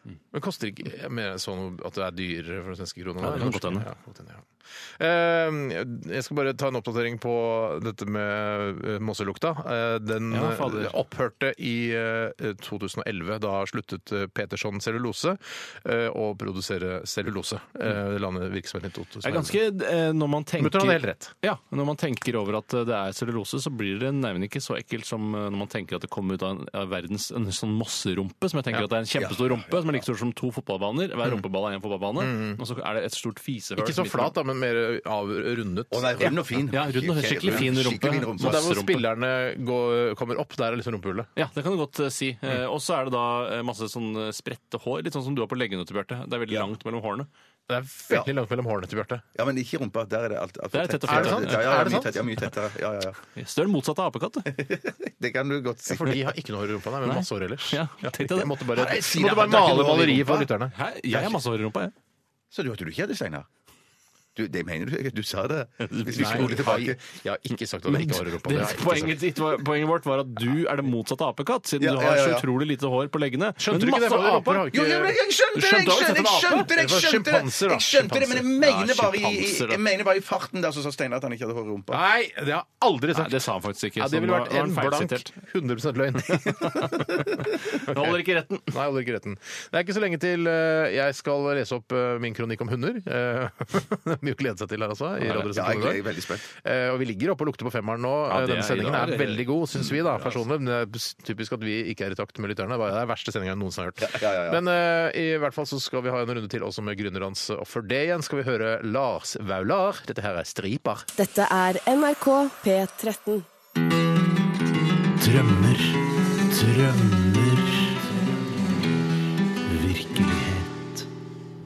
Men koster ikke jeg mener sånn at det er dyrere for svenske kroner? Ja, det kan godt hende. Ja, godt hende, ja. Eh, Jeg skal bare ta en oppdatering på dette med eh, Måselukta. Eh, Den Ja, fader. eh, opphørte i eh, 2011. Da sluttet eh, Peterson Cellulose eh, å produsere cellulose. Eh, Landet virksomheten i 2011. Det er ganske, eh, når man tenker, Mutter hadde helt rett. Ja, når man tenker over at eh, det er cellulose, så blir det nærmest ikke så ekkelt som eh, når man tenker at det kommer ut av, en, av verdens en sånn mosserumpe, som jeg tenker at det er en kjempestor rumpe, som er like stor som to fotballbaner. Hver rumpeball er en fotballbane. Og så er det et stort fisehull. Mm. Ikke så flat, da, men mer eh, avrundet. Å nei, rund og fin. Ja, rund og skikkelig fin rumpe. Skikkelig fin rumpe. Så der hvor Masserumpe. spillerne går, kommer opp, der er liksom rumpehullet. Ja, det kan du godt eh, si. Eh, Mm. Og så er det da eh, masse sånn eh, spredte hår, litt sånn som du har på leggene til Bjarte. Det er veldig langt mellom hårene. Det er veldig langt mellom hårene til Bjarte. Ja, men ikke i rumpa. Der er det alt altfor Der er det tett og Ja, fint, sant? Ja, ja, Er det mye sant? tett- ja, mye tettere. Ja, ja, ja. Så det er det motsatte av apekatt. det. Det kan du godt si. For de har ikke noe hår i rumpa, nei, men Nei. masse hår ellers. Ja, tenkte jeg det. Jeg måtte bare, Nei, si måtte det, bare det er ikke male noe hår i maleriet for rumpa. lytterne. Hæ? Jeg har masse hår i rumpa, jeg. Så du hørte du ikke det, Steinar? Du, det mener du ikke? Du sa det. Hvis vi Nei, spoler jeg har, tilbake. jeg har ikke sagt at jeg ikke har hår i rumpa. Det, har jeg ikke sagt. poenget, ditt var, poenget vårt var at du er det motsatte av apekatt, siden Ja, du ja, har ja, så ja. utrolig lite hår på leggene. Skjønte du ikke det? masse hår i rumpa. Aper har ikke Jo, jo, men jeg skjønte Du det! Jeg skjønte skjønte det! Jeg skjønte det, jeg skjønte det, Sjimpanser, da. jeg skjønte det, Men jeg mener Ja, bare i, sjimpanser, da. jeg mener bare i farten der så sa Steinar at han ikke hadde hår i rumpa. Nei, det har jeg aldri Nei, sagt. det sa han faktisk ikke. Ja, det så ville nå- vært nå er en han blank feilsitert. 100 løgn. Det holder ikke retten. Nei, holder ikke retten. Det er ikke så lenge til eh, jeg skal lese opp eh, min kronikk om hunder. Eh, Det er mye å glede seg til her, altså. I Ja, Ja, Radioresepsjonen jeg i dag. jeg er veldig spent. Eh, og vi ligger oppe og lukter på femmeren nå. Ja, Eh, det Denne er- sendingen ja, er det er- veldig god, syns vi, da, personlig. Men det er s- typisk at vi ikke er i takt med lytterne. Det er den verste sendingen jeg noensinne har hørt. ja, ja, ja. Men eh, i hvert fall så skal vi ha en runde til også med gründerens. Og for det igjen skal vi høre Lars Vaular. Dette her er Striper. Dette er NRK P13. Drømmer, drømmer Virkelighet